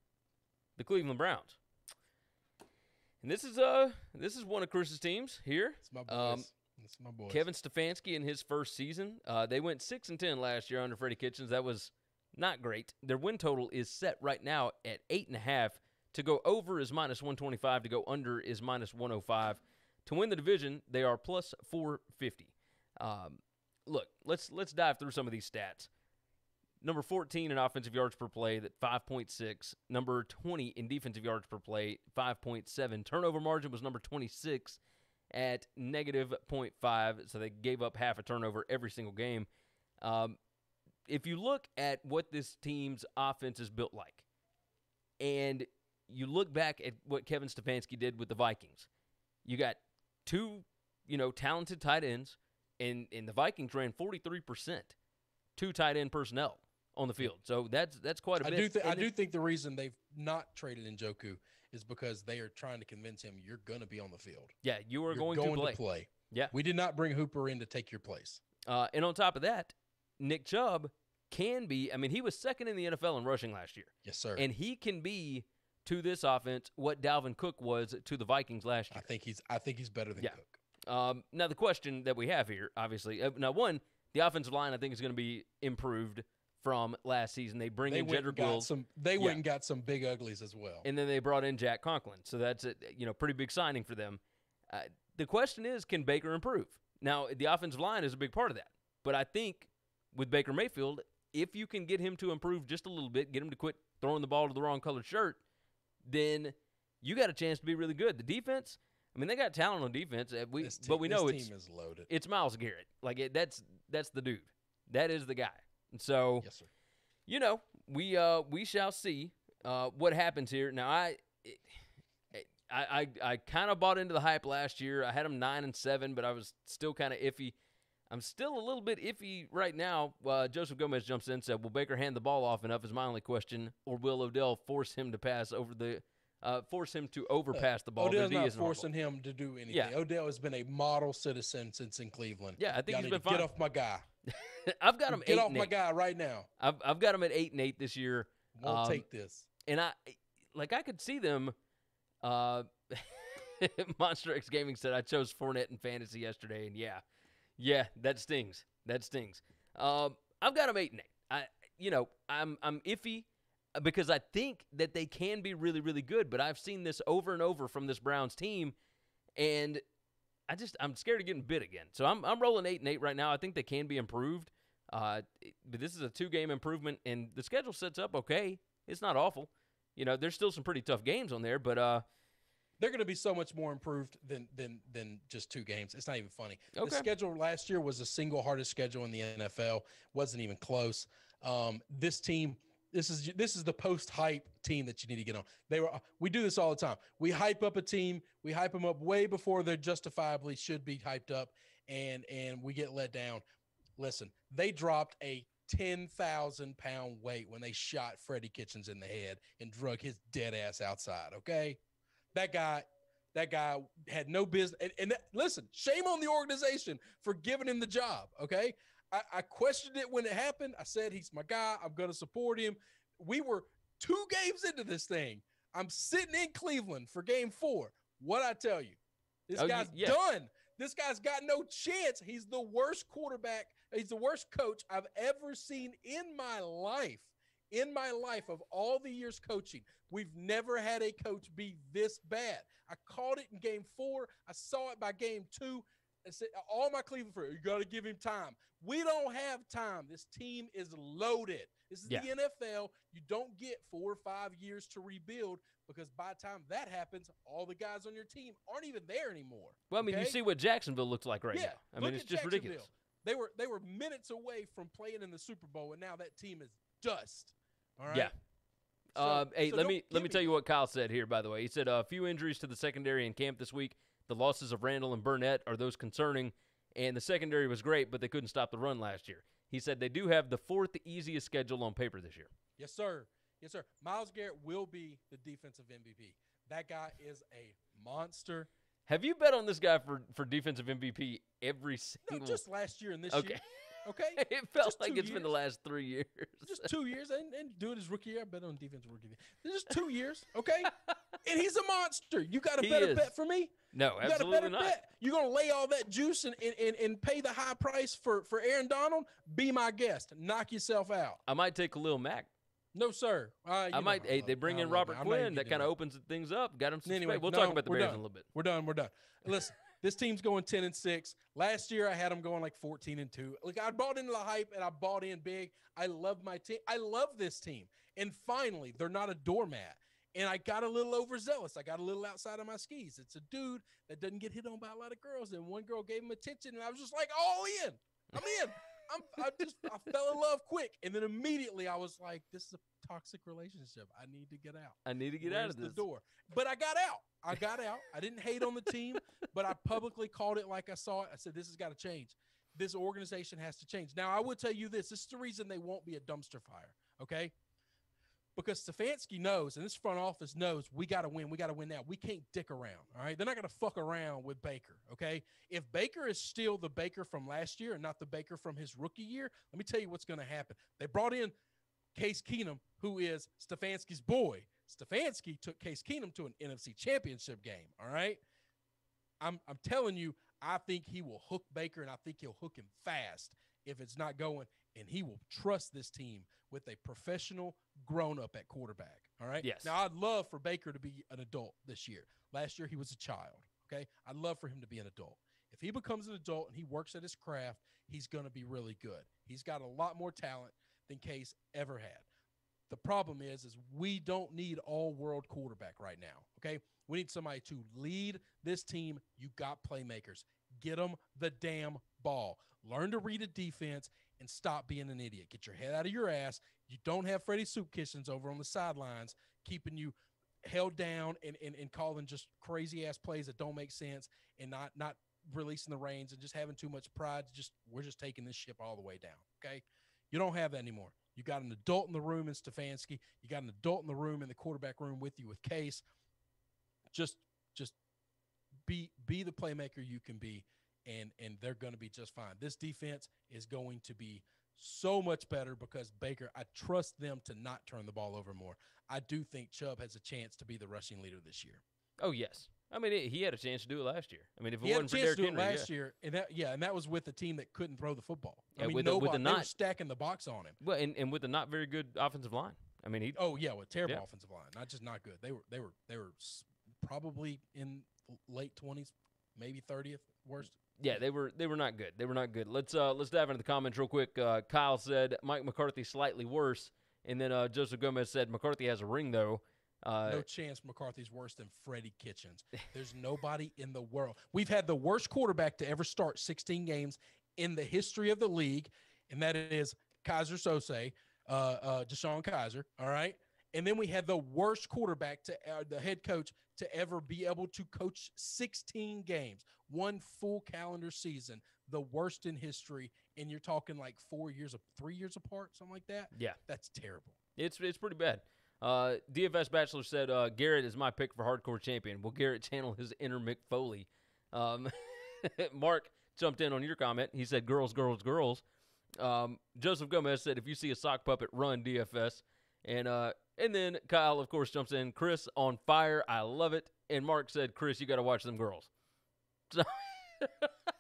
the Cleveland Browns. And this is uh this is one of Chris's teams here. It's my boys. Um, it's my boys. Kevin Stefanski in his first season. Uh, they went six and ten last year under Freddie Kitchens. That was not great. Their win total is set right now at eight and a half. To go over is minus one twenty five. To go under is minus one hundred five. To win the division, they are plus four fifty. Um, look, let's let's dive through some of these stats. Number 14 in offensive yards per play, that 5.6. Number 20 in defensive yards per play, 5.7. Turnover margin was number 26 at negative 0.5, so they gave up half a turnover every single game. Um, if you look at what this team's offense is built like, and you look back at what Kevin Stefanski did with the Vikings, you got two, you know, talented tight ends, and, and the Vikings ran 43%, two tight end personnel on the field. So that's that's quite a bit. do. Th- I do think the reason they've not traded Njoku is because they are trying to convince him you're going to be on the field. Yeah, you are You're going, to play. Yeah. We did not bring Hooper in to take your place. Uh, and on top of that, Nick Chubb can be. I mean, he was second in the NFL in rushing last year, Yes, sir. and he can be to this offense what Dalvin Cook was to the Vikings last year. I think he's. I think he's better than Yeah. Cook. Um, now the question that we have here, obviously, uh, now one, the offensive line I think is going to be improved from last season. They bring They in Jedrick Wills. some. They Yeah. went and got some big uglies as well. and then they brought in Jack Conklin. So that's a you know pretty big signing for them. Uh, the question is, can Baker improve? Now the offensive line is a big part of that, but I think with Baker Mayfield, if you can get him to improve just a little bit, get him to quit throwing the ball to the wrong colored shirt, then you got a chance to be really good. The defense, I mean, they got talent on defense, uh, we, but we know it's is loaded. it's Myles Garrett. Like it, that's that's the dude. That is the guy. And so yes, sir. you know, we uh we shall see uh what happens here. Now I it, I I, I kind of bought into the hype last year. I had them nine and seven, but I was still kind of iffy. I'm still a little bit iffy right now. Uh, Joseph Gomez jumps in and said, "Will Baker hand the ball off enough?" Is my only question, or will Odell force him to pass over the, uh, force him to overpass the ball? Odell's he not forcing him to do anything. Yeah. Odell has been a model citizen since in Cleveland. Yeah, I think Y'all he's been to fine. Get off my guy. I've got him Get off my eight. guy right now. I've I've got him at eight and eight this year. Won't Um, take this. and I like I could see them. Uh, Monster X Gaming said I chose Fournette in fantasy yesterday, and yeah, yeah, that stings. That stings. Um, I've got them eight and eight. I, you know, I'm I'm iffy because I think that they can be really really good, but I've seen this over and over from this Browns team, and I just I'm scared of getting bit again. So I'm I'm rolling eight and eight right now. I think they can be improved. Uh, but this is a two game improvement, and the schedule sets up okay. It's not awful. You know, there's still some pretty tough games on there, but uh, They're going to be so much more improved than than than just two games. It's not even funny. Okay. The schedule last year was the single hardest schedule in the NFL. wasn't even close. Um, this team, this is this is the post hype team that you need to get on. They were we do this all the time. We hype up a team. We hype them up way before they're justifiably should be hyped up, and and we get let down. Listen, they dropped a. 10,000 pound weight when they shot Freddie Kitchens in the head and drug his dead ass outside. Okay that guy that guy had no business and, and that- listen shame on the organization for giving him the job okay I, I questioned it when it happened. I said he's my guy. I'm going to support him. We were two games into this thing. I'm sitting in cleveland for game four. What i tell you this Oh, guy's yeah. done. This guy's got no chance. He's the worst quarterback. He's the worst coach i've ever seen in my life in my life of all the years coaching, we've never had a coach be this bad. I called it in game four. I saw it by game two. All my Cleveland friends, you got to give him time. We don't have time. This team is loaded. This is Yeah. the NFL. You don't get four or five years to rebuild because by the time that happens, all the guys on your team aren't even there anymore. well, I mean, you see what Jacksonville looks like right yeah, now. I look mean, it's just ridiculous. They were they were minutes away from playing in the Super Bowl, and now that team is dust. All right. Yeah. So- uh, hey, so let me let me tell you what Kyle said here. By the way, he said a few injuries to the secondary in camp this week. The losses of Randall and Burnett are those concerning, and the secondary was great, but they couldn't stop the run last year. He said they do have the fourth easiest schedule on paper this year. Yes, sir. Yes, sir. Myles Garrett will be the defensive MVP. That guy is a monster. Have you bet on this guy for for defensive MVP every single? No, just last year and this Okay. year. Okay, it felt Just like it's been the last three years. just two years and, and doing his rookie year. I bet on defense rookie year. Just two years, okay? and he's a monster. You got a He better is. bet for me? No, You absolutely better not. bet? You're gonna lay all that juice and, and, and, and pay the high price for, for Aaron Donald? Be my guest. Knock yourself out. I might take a little Mack. No, sir. Uh, I might. Hey, they bring in Robert it. I'm not even Quinn. That kind of opens things up. Got him Anyway, space. We'll no, talk about the Bears done. in a little bit. We're done. We're done. Listen, this team's going 10 and 6. Last year I had them going like 14 and 2. Like I bought into the hype and I bought in big. I love my team. I love this team. And finally, they're not a doormat. And I got a little overzealous. I got a little outside of my skis. It's a dude that doesn't get hit on by a lot of girls. And one girl gave him attention, and I was just like, all in. I'm in. I'm, I just I fell in love quick. And then immediately I was like, this is a toxic relationship. I need to get out. I need to get out of this. the door. But I got out. I got out. I didn't hate on the team, but I publicly called it like I saw it. I said, this has got to change. This organization has to change. Now, I will tell you this this is the reason they won't be a dumpster fire, okay? Because Stefanski knows, and this front office knows, we got to win. We got to win now. We can't dick around, all right? They're not going to fuck around with Baker, okay? If Baker is still the Baker from last year and not the Baker from his rookie year, let me tell you what's going to happen. They brought in Case Keenum, who is Stefanski's boy. Stefanski took Case Keenum to an NFC championship game. All right. I'm I'm telling you, I think he will hook Baker and I think he'll hook him fast if it's not going. And he will trust this team with a professional grown up at quarterback. All right. Yes. Now I'd love for Baker to be an adult this year. Last year he was a child. Okay. I'd love for him to be an adult. If he becomes an adult and he works at his craft, he's going to be really good. He's got a lot more talent than Case ever had. The problem is, is we don't need all world quarterback right now. Okay, we need somebody to lead this team. You got playmakers. Get them the damn ball. Learn to read a defense and stop being an idiot. Get your head out of your ass. You don't have Freddie Soup Kitchens over on the sidelines keeping you held down and, and, and calling just crazy ass plays that don't make sense and not not releasing the reins and just having too much pride. Just we're just taking this ship all the way down. Okay. You don't have that anymore. You got an adult in the room in Stefanski. You got an adult in the room in the quarterback room with you with Case. Just just be be the playmaker you can be and and they're going to be just fine. This defense is going to be so much better because Baker, I trust them to not turn the ball over more. I do think Chubb has a chance to be the rushing leader this year. Oh yes. I mean, it, he had a chance to do it last year. I mean, if it He had a wasn't for chance Derrick to do it Henry, last yeah. year, and that yeah, and that was with a team that couldn't throw the football. I Yeah, mean, with the- with the not- stacking the box on him. well, and, and with a not very good offensive line. I mean, he Oh yeah, with terrible Yeah. offensive line, not just not good. They were they were they were probably in late twenties, maybe thirtieth worst. Yeah, they were they were not good. They were not good. Let's uh let's dive into the comments real quick. Uh, Kyle said Mike McCarthy slightly worse, and then uh, Joseph Gomez said McCarthy has a ring though. Uh, no chance McCarthy's worse than Freddie Kitchens. There's nobody in the world. We've had the worst quarterback to ever start 16 games in the history of the league, and that is Kaiser Sose, uh, uh, DeShone Kizer. All right. And then we had the worst quarterback to uh, the head coach to ever be able to coach 16 games, one full calendar season, the worst in history. And you're talking like four years, of three years apart, something like that. yeah, That's terrible. it's it's pretty bad. Uh, DFS Bachelor said uh, Garrett is my pick for hardcore champion. Will Garrett channel his inner Mick Foley? Um, Mark jumped in on your comment. He said girls, girls, girls. Um, Joseph Gomez said if you see a sock puppet, run DFS. And uh, and then Kyle, of course, jumps in. Chris on fire. I love it. And Mark said, Chris, you got to watch them girls. So